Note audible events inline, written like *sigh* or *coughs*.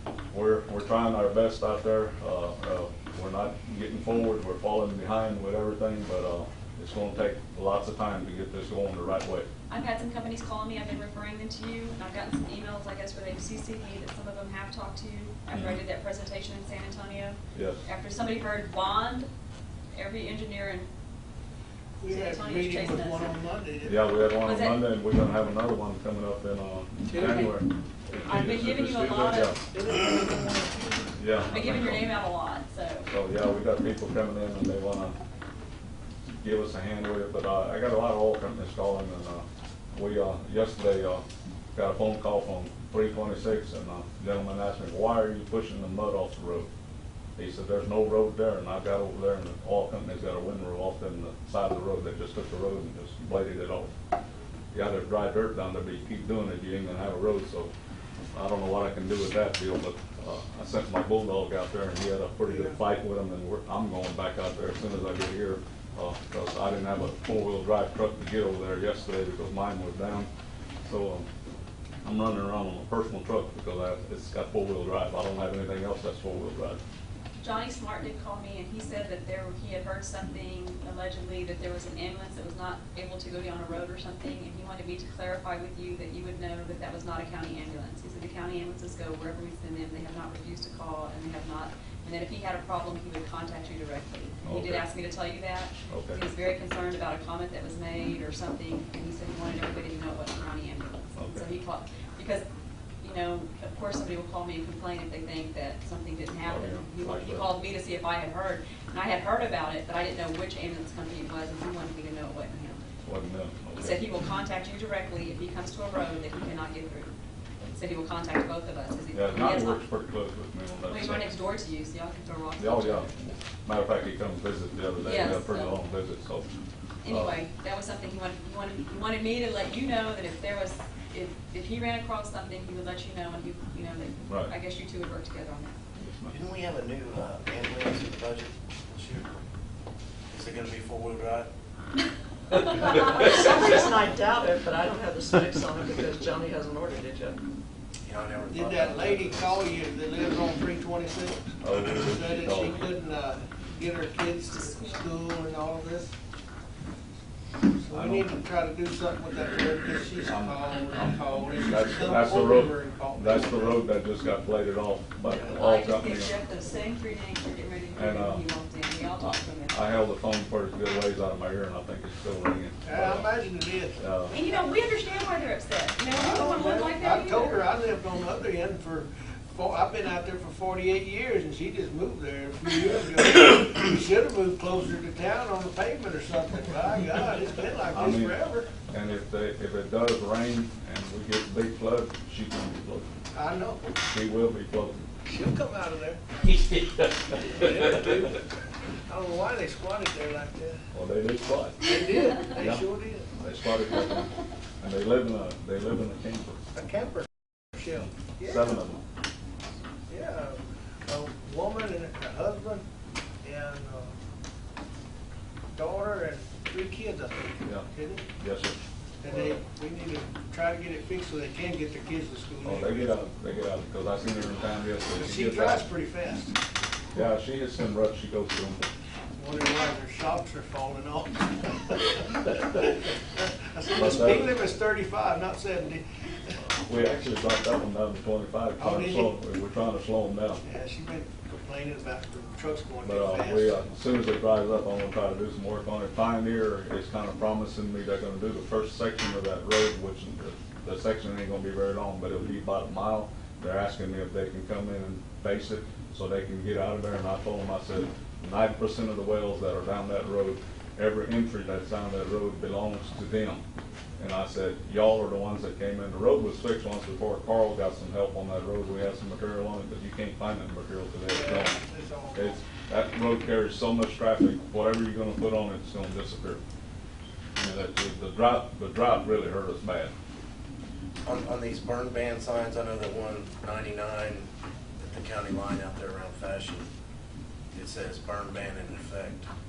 we're trying our best out there. Uh, uh, We're not getting forward, we're falling behind with everything, but uh, it's going to take lots of time to get this going the right way. I've had some companies calling me, I've been referring them to you, and I've gotten some emails, I guess, where they've CC'd me that some of them have talked to you after I did that presentation in San Antonio. Yes. After somebody heard bond, every engineer in We had a meeting with one on Monday. didn't we? Yeah, we had one on Was it- Monday, and we're going to have another one coming up in uh, January. I've been giving you a lot of- Didn't we have one on Tuesday? Yeah. I've given your name out a lot, so. So, yeah, we got people coming in and they wanna give us a hand with it, but, uh, I got a lot of oil companies calling and, uh, we, uh, yesterday, uh, got a phone call from three twenty-six and, uh, gentleman asked me, why are you pushing the mud off the road? He said, there's no road there, and I got over there and the oil company's got a windrow off in the side of the road, they just took the road and just bladed it off. You got there's dry dirt down there, but you keep doing it, you ain't gonna have a road, so I don't know what I can do with that deal, but, uh, I sent my bulldog out there and he had a pretty good fight with him and we're, I'm going back out there as soon as I get here. Uh, cause I didn't have a four-wheel drive truck to get over there yesterday because mine was down. So, um, I'm running around on a personal truck because I, it's got four-wheel drive. I don't have anything else that's four-wheel drive. Johnny Smart did call me, and he said that there, he had heard something allegedly, that there was an ambulance that was not able to go down a road or something, and he wanted me to clarify with you that you would know that that was not a county ambulance. He said the county ambulances go wherever we send them, they have not refused to call, and they have not, and that if he had a problem, he would contact you directly. And He did Okay. ask me to tell you that. Okay. He was very concerned about a comment that was made or something, and he said he wanted everybody to know it wasn't a county ambulance. And So Okay. he called, because, you know, of course, somebody will call me and complain if they think that something didn't happen. Oh, He yeah. wa- he called me to see if I had heard, and I had heard about it, but I didn't know which ambulance company it was, and he wanted me to know it wasn't him. Wasn't them. He said he will contact you directly if he comes to a road that he cannot get through. He said he will contact both of us, 'cause he, he Yeah, has Johnny not- works pretty close with me on that. well, he's stuff. right next door to you, so y'all can throw rocks. at Yeah, Oh, each yeah. other. Matter of fact, he come visit the other day. We had a Yes, pretty so- long visit, so. uh, Anyway, that was something he wanted, he wanted, he wanted me to let you know that if there was, if, if he ran across something, he would let you know, and he, you know, Right. that, I guess you two would work together on that. yes, ma'am. Didn't we have a new uh, ambulance in the budget this year? Is it gonna be four-wheel drive? For some reason, I doubt it, but I don't have the specs on it because Johnny hasn't ordered it yet. You know, I never Did thought that about lady call you that lives on three twenty-six? Oh, yeah, she Said that called she me. couldn't, uh, get her kids to school and all of this? So I we need to don't- try to do something with that road, because she's I'm- called and called, and That's, she's come that's the over and road, called. that's the road that just got bladed off by the Well, I oil just company. gave Jeff those same three names for getting ready to And, do uh, it, and he walked in, we all talked to him. I held the phone for as good ways out of my ear, and I think it's still ringing. Yeah, I imagine it is. Uh, And you know, we understand why they're upset, you know, I we don't don't want to live like know. that I told her either. I lived on the other end for, four I've been out there for forty-eight years and she just moved there a few years ago. *coughs* We should have moved closer to town on the pavement or something. My God, it's been I like this mean, forever. And if they, if it does rain and we get big flood, she can be flooded. I know. She will be flooded. She'll come out of there. I don't know why they squatted there like that. Well, they did flood. They did. They Yeah. sure did. They started with them, and they live in a, they live in a camper, A camper shell. Yeah. seven of them. Yeah, a woman and her husband and uh daughter and three kids, I think. Yeah. Didn't it? Yes, sir. And they, we need to try to get it fixed so they can get their kids to school. Oh, they get out, they get out, because I seen her in town yesterday. But she gets drives out. pretty fast. Yeah, she hits some ruts, she goes through them. Wonder why their shops are falling off. *laughs* I said, the But uh, speed that- limit is thirty-five, not seventy. We actually dropped that one down to twenty-five, Oh, trying to did slow, we're trying to slow them down. Yeah, she's been complaining about the trucks going But, uh, too we, uh, fast. as soon as it dries up, I'm gonna try to do some work on it. Pioneer is kinda promising me they're gonna do the first section of that road, which the, the section ain't gonna be very long, but it'll be about a mile. They're asking me if they can come in and face it, so they can get out of there, and I told them, I said, ninety percent of the wells that are down that road, every entry that's down that road belongs to them. And I said, y'all are the ones that came in. The road was fixed once before. Carl got some help on that road. We had some material on it, but you can't find that material today. It's Yeah, gone. it's all It's, that road carries so much traffic, whatever you're gonna put on it, it's gonna disappear. And that, the- the drought, the drought really hurt us bad. it. On, on these burn ban signs, I know that one ninety-nine at the county line out there around Fashion, it says burn ban in effect.